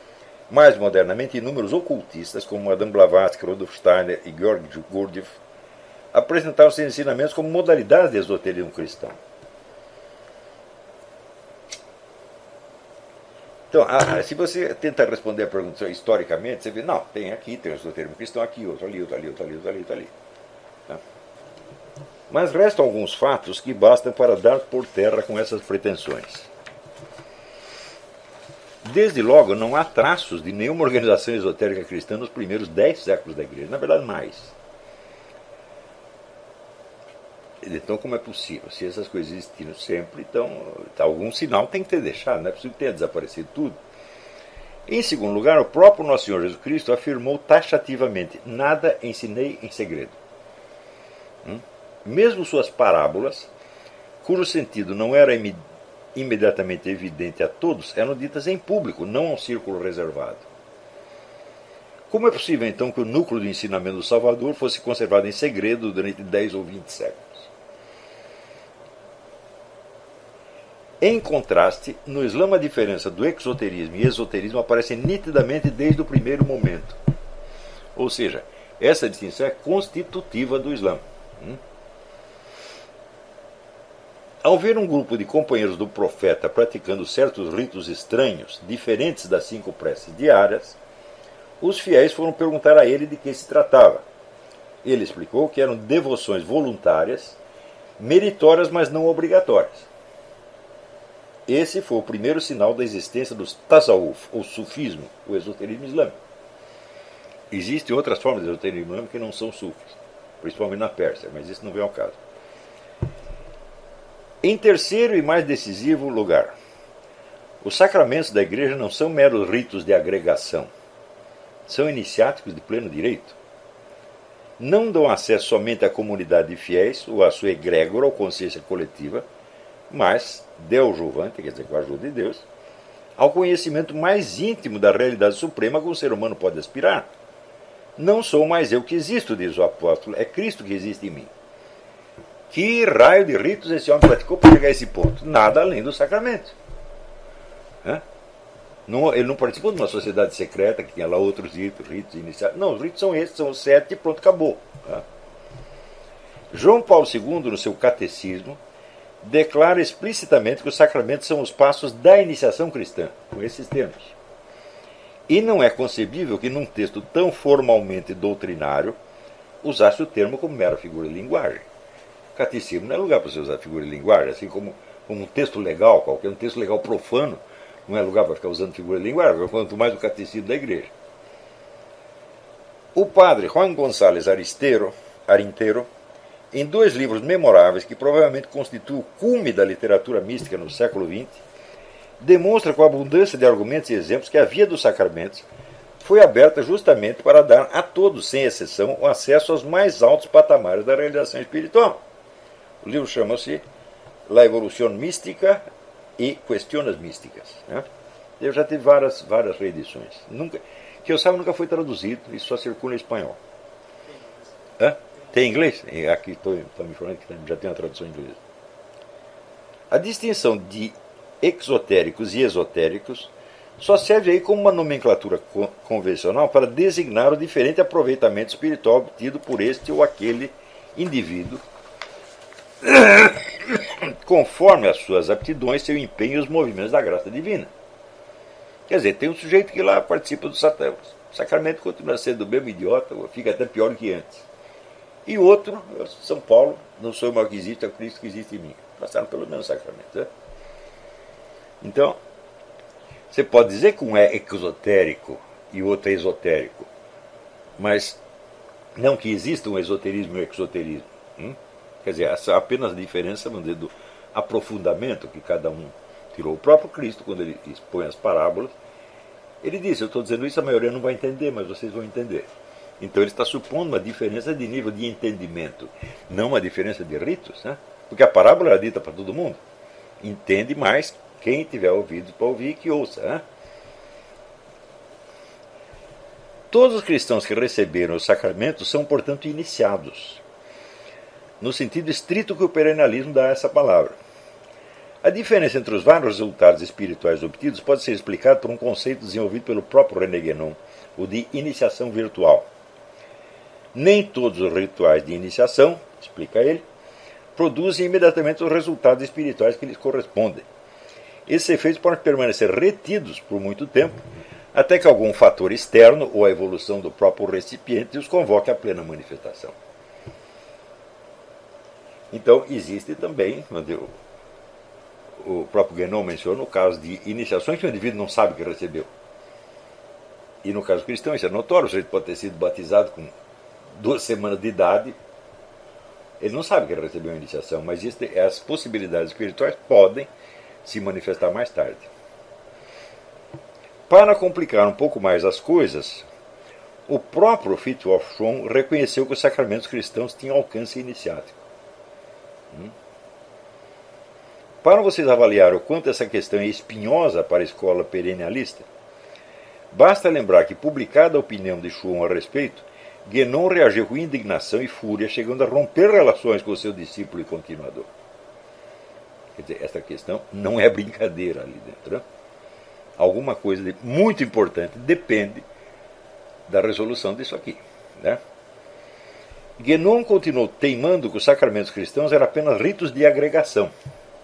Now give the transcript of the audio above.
Mais modernamente, inúmeros ocultistas, como Madame Blavatsky, Rudolf Steiner e Georg Gurdjieff, apresentaram seus ensinamentos como modalidades de esoterismo cristão. Então, se você tenta responder a pergunta historicamente, você vê, não, tem aqui, tem o esoterismo cristão aqui, outro ali, outro ali, outro ali, outro ali, outro ali. Mas restam alguns fatos que bastam para dar por terra com essas pretensões. Desde logo, não há traços de nenhuma organização esotérica cristã nos primeiros dez séculos da igreja, na verdade, mais. Então, como é possível? Se essas coisas existiram sempre, então algum sinal tem que ter deixado, não é possível ter desaparecido tudo. Em segundo lugar, o próprio Nosso Senhor Jesus Cristo afirmou taxativamente: Nada ensinei em segredo. Hum? Mesmo suas parábolas, cujo sentido não era imediatamente evidente a todos, eram ditas em público, não a um círculo reservado. Como é possível então que o núcleo do ensinamento do Salvador fosse conservado em segredo durante 10 ou 20 séculos? Em contraste, no Islã a diferença do exoterismo e esoterismo aparece nitidamente desde o primeiro momento. Ou seja, essa distinção é constitutiva do Islã. Ao ver um grupo de companheiros do profeta praticando certos ritos estranhos, diferentes das cinco preces diárias, os fiéis foram perguntar a ele de que se tratava. Ele explicou que eram devoções voluntárias, meritórias, mas não obrigatórias. Esse foi o primeiro sinal da existência dos tasawuf, ou sufismo, o esoterismo islâmico. Existem outras formas de esoterismo islâmico que não são sufis, principalmente na Pérsia, mas isso não vem ao caso. Em terceiro e mais decisivo lugar, os sacramentos da igreja não são meros ritos de agregação, são iniciáticos de pleno direito. Não dão acesso somente à comunidade de fiéis ou à sua egrégora ou consciência coletiva, mas, Deus juvante, quer dizer, com a ajuda de Deus, ao conhecimento mais íntimo da realidade suprema que o ser humano pode aspirar. Não sou mais eu que existo, diz o apóstolo, é Cristo que existe em mim. Que raio de ritos esse homem praticou para chegar a esse ponto? Nada além do sacramento. Não, ele não participou de uma sociedade secreta que tinha lá outros ritos, ritos iniciais. Não, os ritos são esses, são os sete e pronto, acabou. João Paulo II, no seu catecismo, declara explicitamente que os sacramentos são os passos da iniciação cristã, com esses termos. E não é concebível que num texto tão formalmente doutrinário usasse o termo como mera figura de linguagem. Catecismo não é lugar para você usar figura de linguagem, assim como, como um texto legal, qualquer um texto legal profano, não é lugar para ficar usando figura de linguagem, quanto mais o catecismo da igreja. O padre Juan González Aristeiro, Arinteiro em dois livros memoráveis que provavelmente constituem o cume da literatura mística no século XX, demonstra com abundância de argumentos e exemplos que a via dos sacramentos foi aberta justamente para dar a todos, sem exceção, o acesso aos mais altos patamares da realização espiritual. O livro chama-se La Evolução Mística e Questões Místicas. Né? Eu já tive várias, várias reedições. Nunca, que eu saiba, nunca foi traduzido, isso só circula em espanhol. Hã? Tem inglês? Aqui estou me falando que já tem uma tradução em inglês. A distinção de exotéricos e esotéricos só serve aí como uma nomenclatura co convencional para designar o diferente aproveitamento espiritual obtido por este ou aquele indivíduo, conforme as suas aptidões, seu empenho e os movimentos da graça divina. Quer dizer, tem um sujeito que lá participa do sacramento, continua sendo o mesmo idiota, fica até pior que antes. E outro, São Paulo, não sou o maior que existe, é o Cristo que existe em mim. Passaram pelo mesmo sacramento. Né? Então, você pode dizer que um é exotérico e o outro é esotérico, mas não que exista um esoterismo e um exoterismo. Quer dizer, essa apenas a diferença do aprofundamento que cada um tirou. O próprio Cristo, quando ele expõe as parábolas, ele disse: Eu estou dizendo isso, a maioria não vai entender, mas vocês vão entender. Então ele está supondo uma diferença de nível de entendimento, não uma diferença de ritos, né? porque a parábola era dita para todo mundo. Entende mais quem tiver ouvido para ouvir que ouça. Né? Todos os cristãos que receberam os sacramentos são, portanto, iniciados, no sentido estrito que o perennialismo dá a essa palavra. A diferença entre os vários resultados espirituais obtidos pode ser explicada por um conceito desenvolvido pelo próprio René Guénon, o de iniciação virtual. Nem todos os rituais de iniciação, explica ele, produzem imediatamente os resultados espirituais que lhes correspondem. Esses efeitos podem permanecer retidos por muito tempo, até que algum fator externo ou a evolução do próprio recipiente os convoque à plena manifestação. Então, existe também, o, próprio Guénon menciona, o caso de iniciações que o indivíduo não sabe que recebeu. E no caso cristão, isso é notório, o sujeito pode ter sido batizado com duas semanas de idade, ele não sabe que ele recebeu uma iniciação, mas as possibilidades espirituais podem se manifestar mais tarde. Para complicar um pouco mais as coisas, o próprio Fritjof Schwann reconheceu que os sacramentos cristãos tinham alcance iniciático. Hum? Para vocês avaliar o quanto essa questão é espinhosa para a escola perennialista, basta lembrar que, publicada a opinião de Schwann a respeito, Guénon reagiu com indignação e fúria, chegando a romper relações com seu discípulo e continuador. Quer dizer, essa questão não é brincadeira ali dentro. Né? Alguma coisa de muito importante depende da resolução disso aqui. Né? Guénon continuou teimando que os sacramentos cristãos eram apenas ritos de agregação